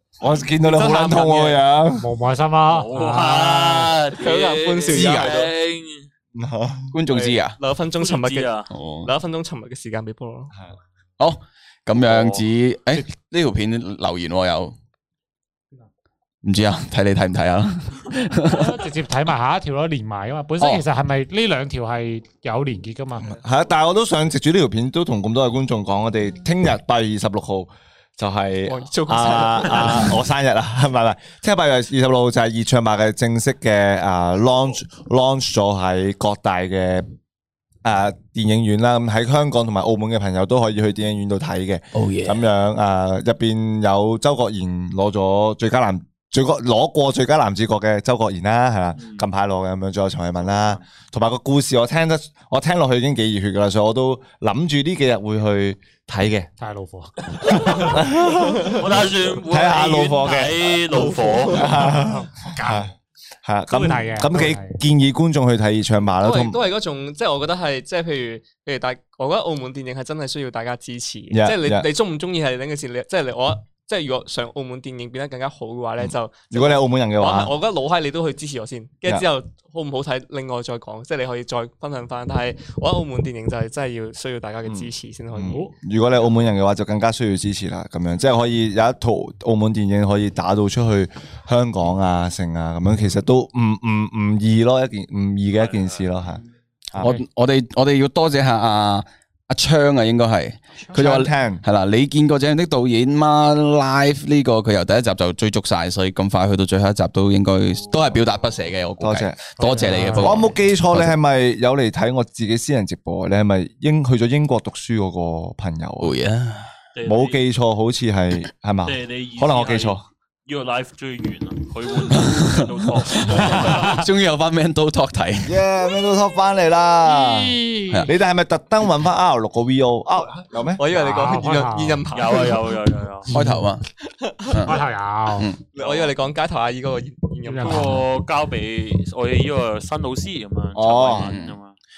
我見到你好撚痛我個樣，冇唔開心啊！啊，佢有人歡笑知㗎觀眾知啊？留一分鐘沉默嘅，哦留一分鐘沉默嘅時間俾菠蘿。好，咁樣子，哦誒呢條片留言喎有，唔知啊，睇你睇唔睇啊？直接睇埋下一條咯，連埋噶嘛。本身其實係咪呢兩條係有連結噶嘛？係啊！但係我都想藉住呢條片都同咁多位觀眾講，我哋聽日八月二十六號就祝係佢生日啊啊我生日啊， 唔係唔係，聽日八月二十六號就係熱唱吧嘅正式嘅啊 launch launch 咗喺各大嘅。誒、電影院啦，咁喺香港同埋澳門嘅朋友都可以去電影院度睇嘅。 Oh yeah 咁樣誒，入邊有周國賢攞咗最佳男最國攞過最佳男主角嘅周國賢啦，係啦，嗯近排攞嘅咁樣，仲有陳慧敏啦，同埋個故事我聽得我聽落去已經幾熱血噶啦，所以我都諗住呢幾日會去睇嘅。太老火，我打算會睇下老火睇嘅老火，係啊，都咁會睇嘅咁都會幾睇建議觀眾去睇熱唱吧啦，都同係都係嗰種，即係我覺得係，即係譬如譬如大，我覺得澳門電影係真係需要大家支持嘅 Yeah, 即係你 yeah. 你中唔中意係另一件事，你即係你我即係如果想澳門電影變得更加好嘅話咧，就如果你係澳門人嘅我話係，我覺得老閪你都去支持我先，跟住 Yeah. 之後好唔好睇，另外再講，即係你可以再分享翻。但係我覺得澳門電影就係真係要需要大家嗯嘅支持先可以。如果你係澳門人嘅話，就更加需要支持啦。咁樣即係可以有一套澳門電影可以打到出去香港啊、成啊咁樣，其實都唔唔唔易咯，一件唔易嘅一件事咯，係。我我哋我哋要多謝下阿阿昌啊，應該係佢就話聽係啦，你見過《這樣的導演》嗎？Live 呢個佢由第一集就追逐晒，所以咁快去到最後一集都應該都係表達不捨嘅。我估哦多計謝多謝你嘅，不過我冇記錯，你係咪有嚟睇我自己私人直播？你係咪英去咗英國讀書嗰個朋友啊？會啊，冇記錯好似係係嘛即係你意思？可能我記錯。呢個 life 追完啦，佢換到 top， 終於有翻 Man Do Talk 睇。 Yeah，Metal Top 翻嚟啦！你哋係咪特登揾翻 R 六個 VO？啊有咩？我以為你講煙韌煙韌牌，有啊有有有 有，開頭啊，嗯開頭有。嗯我以為你講街頭阿姨嗰個煙煙韌牌。嗰個交俾我哋呢個新老師咁 樣，哦陳慧敏咁樣。